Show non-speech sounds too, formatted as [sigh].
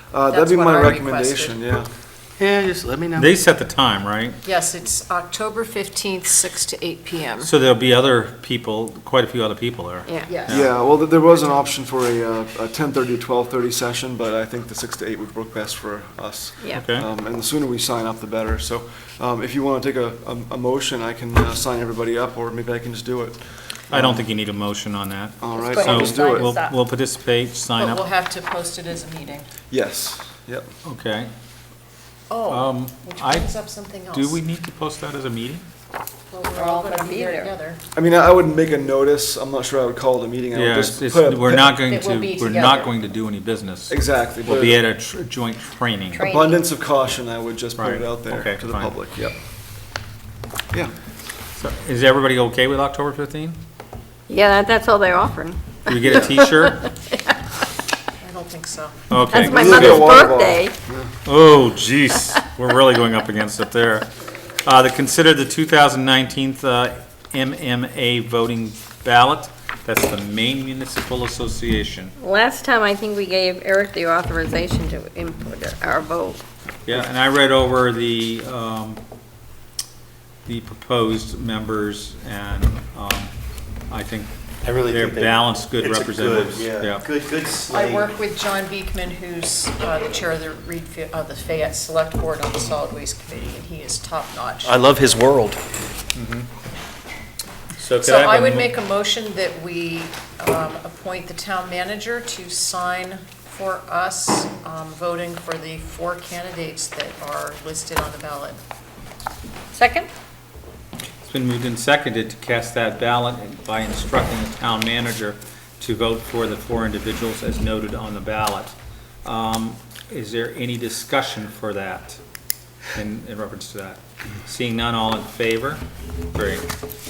Uh, that'd That's be what my I recommendation, yeah. Yeah, just let me know. They set the time, right? Yes, it's October 15th, 6 to 8 PM. So there'll be other people, quite a few other people there. Yes. Yeah, well, th- there was an option for a, uh, a ten-thirty to twelve-thirty session, but I think the six to eight would work best for us. Yeah. Okay. Um, and the sooner we sign up, the better. So, um, if you wanna take a, a, a motion, I can, uh, sign everybody up, or maybe I can just do it. I don't think you need a motion on that. All Just right, go ahead So I'll and just do sign it. we'll, us up. we'll participate, sign But we'll up, have to post it as a meeting. Yes, yep. okay. Oh, Um, which I, brings up something else. do we need to post that as a meeting? Well, We're all gonna be there together. I mean, I I wouldn't make a notice. I'm not sure I would call it a meeting. I would Yeah, just it's, it's- put a- we're not going It will to, be we're together. not going to do any business. Exactly. We'll but be at a tr- joint training. Train- Abundance of caution, I would just put it Right, out there okay, to the fine. public, yep. Yeah. So Is everybody okay with October 15? Yeah, that- that's all they're offering. Do [laughs] we get a T-shirt? I don't think so. Okay. That's my We'll mother's get a water bottle. birthday. Oh, jeez, we're really going up against it there. Uh, to consider the 2019 uh, MMA voting ballot, that's the Maine Municipal Association. Last time, I think we gave Eric the authorization to input our vote. Yeah, and I read over the, um, the proposed members, and, um, I think I really they're think they- balanced, good it's a representatives. Yeah, good, good I slate. work with John Beekman, who's uh, the chair of the Reed, Fa- uh, the Fayette Select Board on the Solid Waste Committee, and he is top-notch. I love his world. Mm-hmm. So could So I have I a would mo- make a motion that we um, appoint the town manager to sign for us, um, voting for the four candidates that are listed on the ballot. Second? It's been moved and seconded to cast that ballot by instructing the town manager to vote for the four individuals as noted on the ballot. Um, Is there any discussion for that, in, in reference to that? Seeing none, all in favor? Great.